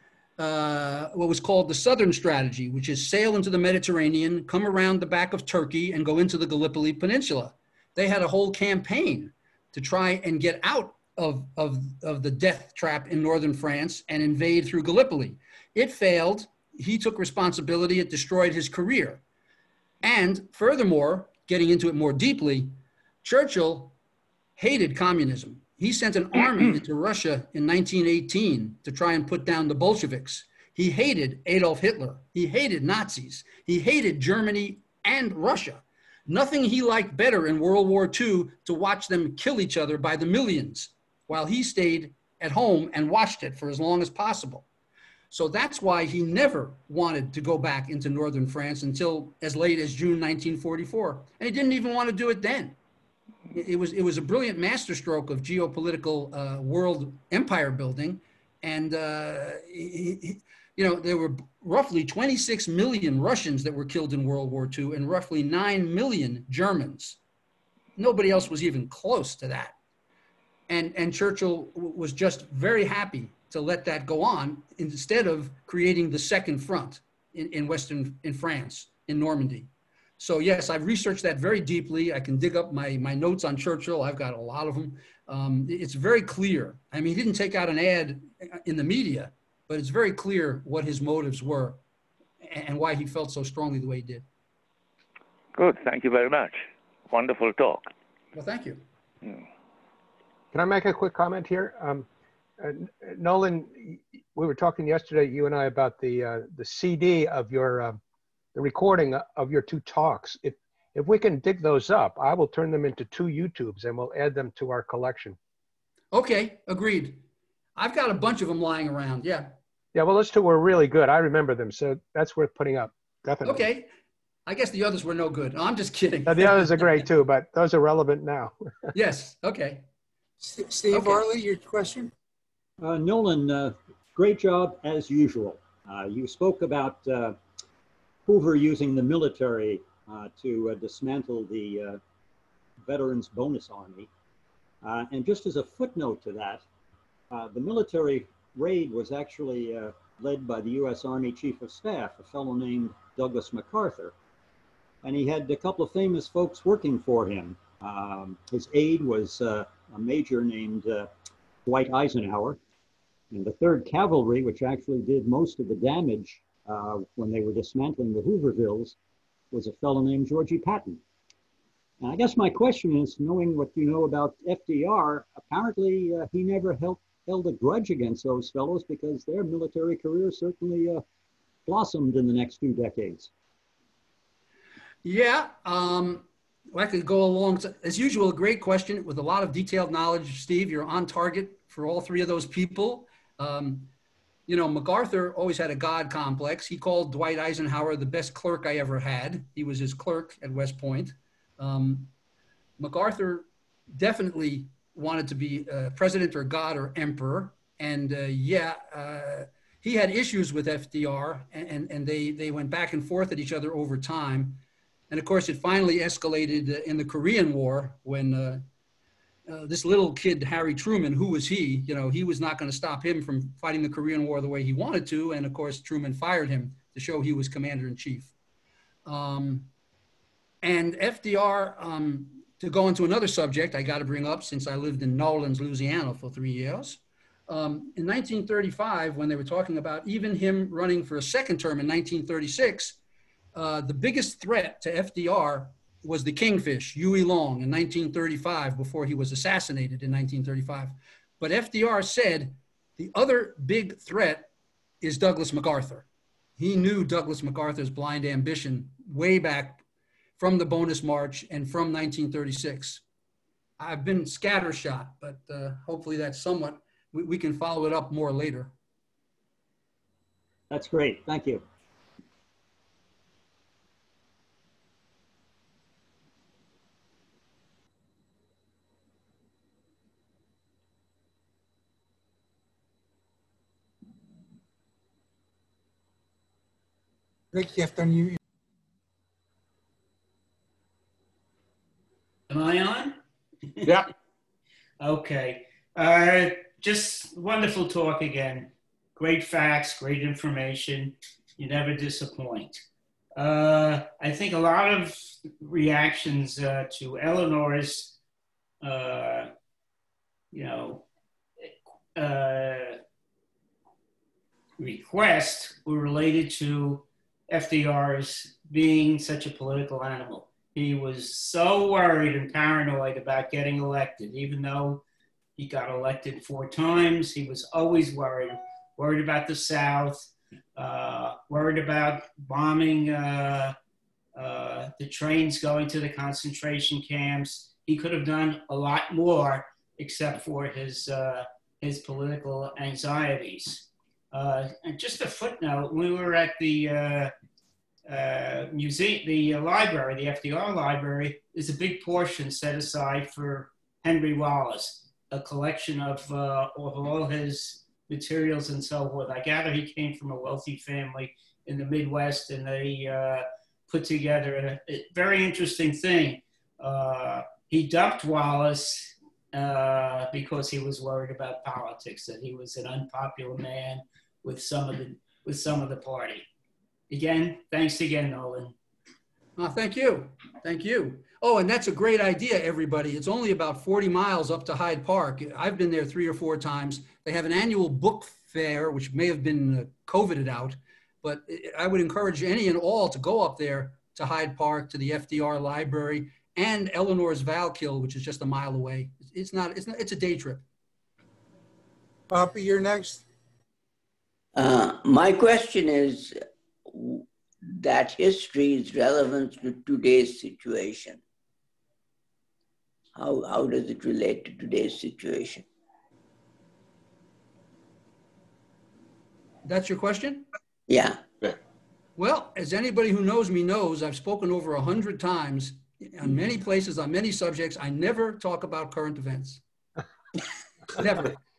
uh, what was called the Southern Strategy, which is sail into the Mediterranean, come around the back of Turkey, and go into the Gallipoli Peninsula. They had a whole campaign to try and get out of, of, of the death trap in northern France and invade through Gallipoli. It failed. He took responsibility. It destroyed his career. And furthermore, getting into it more deeply, Churchill hated communism. He sent an army mm-hmm. into Russia in 1918 to try and put down the Bolsheviks. He hated Adolf Hitler. He hated Nazis. He hated Germany and Russia. Nothing he liked better in World War II to watch them kill each other by the millions while he stayed at home and watched it for as long as possible. So that's why he never wanted to go back into northern France until as late as June 1944. And he didn't even want to do it then. It was, it was a brilliant masterstroke of geopolitical uh, world empire building. And, uh, he- you know, there were roughly 26 million Russians that were killed in World War II and roughly 9 million Germans. Nobody else was even close to that. And, and Churchill was just very happy to let that go on instead of creating the second front in, in Western, in France, in Normandy. So yes, I've researched that very deeply. I can dig up my, my notes on Churchill. I've got a lot of them. Um, it's very clear. I mean, he didn't take out an ad in the media, but it's very clear what his motives were and why he felt so strongly the way he did. Good. Thank you very much. Wonderful talk. Well, thank you. Can I make a quick comment here? Um, uh, Nolan, we were talking yesterday, you and I, about the uh, the CD of your uh, the recording of your two talks. If if we can dig those up, I will turn them into two YouTubes and we'll add them to our collection. Okay, agreed. I've got a bunch of them lying around. Yeah. Yeah, well, those two were really good. I remember them, so that's worth putting up. Definitely. Okay. I guess the others were no good. No, I'm just kidding. Now, the others are great too, but those are relevant now. yes. Okay. Steve Okay. Varley, your question? Uh, Nolan, uh, great job as usual. Uh, you spoke about uh, Hoover using the military uh, to uh, dismantle the uh, Veterans Bonus Army. Uh, and just as a footnote to that, the military raid was actually led by the U.S. Army Chief of Staff, a fellow named Douglas MacArthur. And he had a couple of famous folks working for him. Um, his aide was uh, a major named uh, Dwight Eisenhower. And the 3rd Cavalry, which actually did most of the damage uh, when they were dismantling the Hoovervilles, was a fellow named Georgie Patton. And I guess my question is, knowing what you know about FDR, apparently uh, he never held, held a grudge against those fellows because their military careers certainly uh, blossomed in the next few decades. Yeah, um, well, I could go along. As usual, a great question with a lot of detailed knowledge. Steve, you're on target for all three of those people. Um, you know, MacArthur always had a God complex. He called Dwight Eisenhower the best clerk I ever had. He was his clerk at West Point. Um, MacArthur definitely wanted to be uh, president or God or emperor. And uh, yeah, uh, he had issues with FDR and, and they, they went back and forth at each other over time. And of course, it finally escalated uh, in the Korean War when uh, this little kid, Harry Truman, who was he? You know, he was not going to stop him from fighting the Korean War the way he wanted to. And of course, Truman fired him to show he was commander in chief. Um, and FDR, um, to go into another subject I got to bring up since I lived in New Orleans, Louisiana for three years. Um, in 1935, when they were talking about even him running for a second term in 1936, uh, the biggest threat to FDR was the kingfish, Huey Long, in 1935, before he was assassinated in 1935. But FDR said the other big threat is Douglas MacArthur. He knew Douglas MacArthur's blind ambition way back from the bonus march and from 1936. I've been scattershot, but uh, hopefully that's somewhat, we, we can follow it up more later. That's great. Thank you. Rick, you have to unmute. Am I on? Yeah. okay. Uh, just wonderful talk again. Great facts, great information. You never disappoint. Uh, I think a lot of reactions uh, to Eleanor's, uh, you know, uh, request were related to FDR's being such a political animal. He was so worried and paranoid about getting elected, even though he got elected four times. He was always worried, worried about the South, uh, worried about bombing uh, uh, the trains going to the concentration camps. He could have done a lot more, except for his uh, his political anxieties. Uh, and just a footnote: we were at the uh, uh, museum, the library, the FDR library, is a big portion set aside for Henry Wallace, a collection of, uh, of all his materials and so forth. I gather he came from a wealthy family in the Midwest, and they uh, put together a, a, very interesting thing. Uh, he dumped Wallace uh, because he was worried about politics, that he was an unpopular man with some of the with some of the party again, thanks again, Nolan. Oh, thank you. Thank you. Oh, and that's a great idea, everybody. It's only about 40 miles up to Hyde Park. I've been there three or four times. They have an annual book fair, which may have been uh, COVIDed out, but I would encourage any and all to go up there to Hyde Park, to the FDR library, and Eleanor's Valkill, which is just a mile away. It's not, it's not, it's a day trip. Poppy, you're next. Uh, my question is that history is relevant to today's situation? How, how does it relate to today's situation? That's your question? Yeah. Well, as anybody who knows me knows, I've spoken over a hundred times on many places on many subjects. I never talk about current events. never.